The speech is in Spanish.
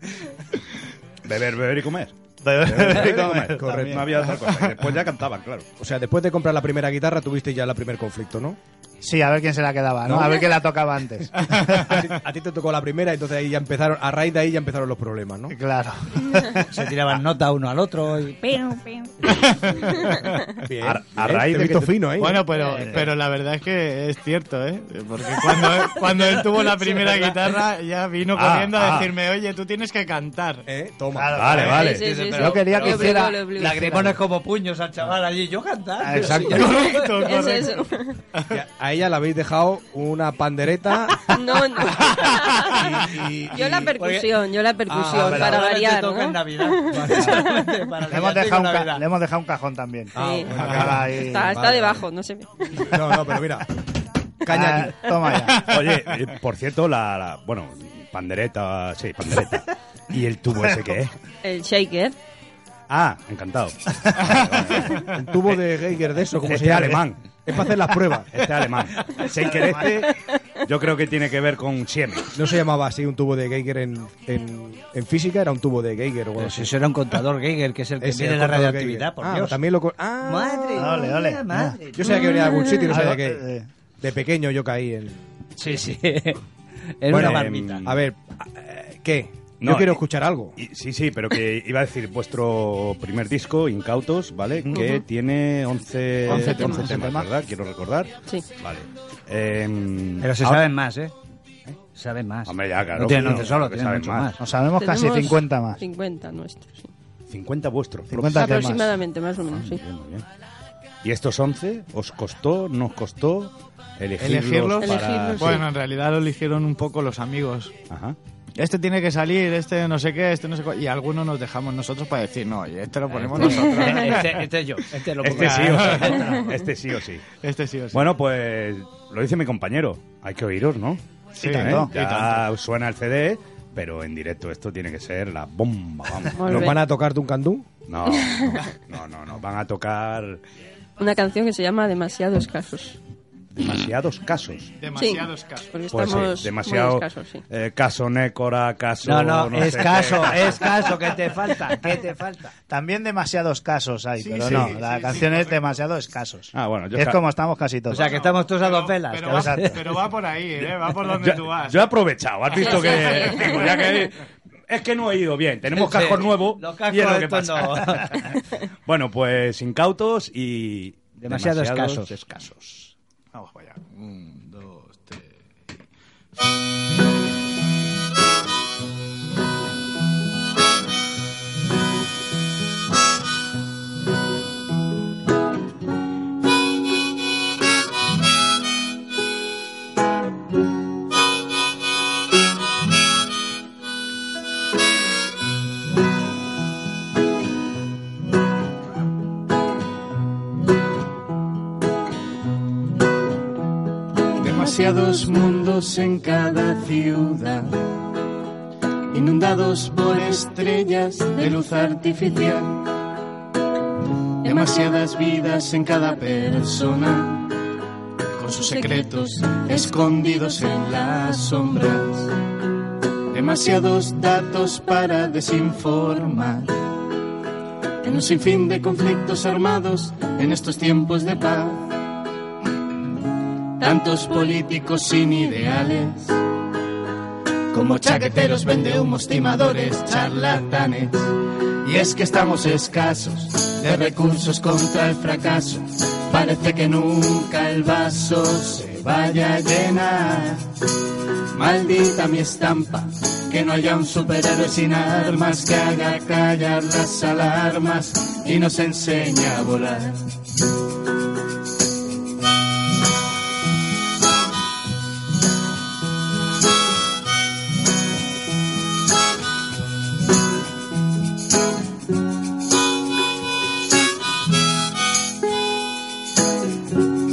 Beber, beber y comer. Beber, beber y comer, Correcto. correcto. No había otra cosa. Y después ya cantaban, claro. O sea, después de comprar la primera guitarra tuviste ya el primer conflicto, ¿no? Sí, a ver quién se la quedaba, ¿no? No. A ver quién la tocaba antes. a, ti, a ti te tocó la primera, entonces ahí ya empezaron, a raíz de ahí ya empezaron los problemas, ¿no? Claro. Se tiraban nota uno al otro. y- Bien. A- a Bien, raíz te he de visto que te- fino ahí, Bueno, ¿eh? pero, Eh, pero la verdad es que es cierto, ¿eh? Porque cuando, cuando él tuvo la Sí, primera es verdad. guitarra ya vino Ah, corriendo a ah. decirme, oye, tú tienes que cantar. ¿Eh? Toma. Vale, vale. Yo quería que hiciera lagrimones como puños al chaval allí. Yo cantaba. Exacto. Correcto, Es eso. A ella le habéis dejado una pandereta. No, no. Yo la percusión, yo la percusión, vale, para solamente variar, toca ¿no? en Le hemos, dejado un ca- le hemos dejado un cajón también. Sí. Ah, Acaba ahí. Está, está debajo, no se ve. No, no, pero mira. Ah, Caña aquí. toma Oye, eh, por cierto, la, la- Bueno, pandereta. Sí, pandereta. ¿Y el tubo ese qué es? El shaker. Ah, encantado. El tubo de Geiger de eso, como Este se llama. alemán. Es para hacer las pruebas. Este alemán. Shaker este, yo creo que tiene que ver con Siemens. No se llamaba así un tubo de Geiger en, en, en física, era un tubo de Geiger. O Eso era un contador Geiger, que es el que mide la radioactividad, por ah, Dios. También lo co- ah, Madre Ole, mía, ole. madre Yo sabía que venía de algún sitio y no sabía Ah, eh, que. De pequeño yo caí en. Sí, sí. Era una Bueno, marmita. A ver, eh, ¿qué? em, No, yo quiero eh, escuchar algo. Y- sí, sí, pero que iba a decir vuestro primer disco, Incautos, ¿vale? Que Ujú. tiene 11 11, 11 temas, temas, 11 temas. ¿verdad? Quiero recordar. Sí. Vale. Em, Pero se ahora- saben más, ¿eh? Saben más. Hombre, ya, claro. No tienen claro, 11 claro solo, que tienen saben mucho más. Nos sabemos casi Tenemos 50 más. 50 nuestros. sí. 50 vuestros. Ah, 50 temas. Aproximadamente, más o menos, sí. ¿Y estos 11 os costó, nos costó elegirlos? elegirlos. para- sí. Bueno, en realidad lo eligieron un poco los amigos. Ajá. Este tiene que salir, este no sé qué, este no sé cuál. Y algunos nos dejamos nosotros para decir, no, oye, este lo ponemos nosotros. Este, este yo. Este lo pongo Este yo. sí, o sí. este sí o sí. Este sí o sí. Bueno, pues lo dice mi compañero. Hay que oíros, ¿no? Sí, ¿Eh? tanto. Ya Y tanto. suena el CD, pero en directo esto tiene que ser la bomba. Vamos. Muy em, ¿Nos bien. van a tocar de un candú? No, no, no, no. Van a tocar Una canción que se llama Demasiados casos. demasiados casos. Demasiados casos. Porque Pues sí, estamos demasiado muy escasos, sí. eh, caso Nécora, caso... No, no, es sé qué. caso, es caso, que te falta, que te falta. También demasiados casos hay, Sí, pero sí, no, sí, la sí, canción es demasiado escasos. Ah, bueno, yo es ca- como estamos casi todos. O sea, que estamos todos a dos velas. Pero cabrón. va, pero va por ahí, ¿eh? Va por donde Yo- tú vas. Yo he aprovechado, has visto que... Sí, sí. digo, Eh, ya que- es que no he ido bien, tenemos Sí, cascos nuevos Este, los cascos y es lo que estos pasa. bueno, pues incautos y... Demasiados casos. escasos. Vamos para allá. Un, dos, tres. demasiados mundos en cada ciudad, inundados por estrellas de luz artificial, demasiadas vidas en cada persona, con sus secretos escondidos en las sombras, demasiados datos para desinformar. En un sinfín de conflictos armados en estos tiempos de paz. Tantos políticos sin ideales, como chaqueteros, vendehumos, timadores, charlatanes. Y es que estamos escasos de recursos contra el fracaso. Parece que nunca el vaso se vaya a llenar. Maldita mi estampa, que no haya un superhéroe sin armas que haga callar las alarmas y nos enseñe a volar.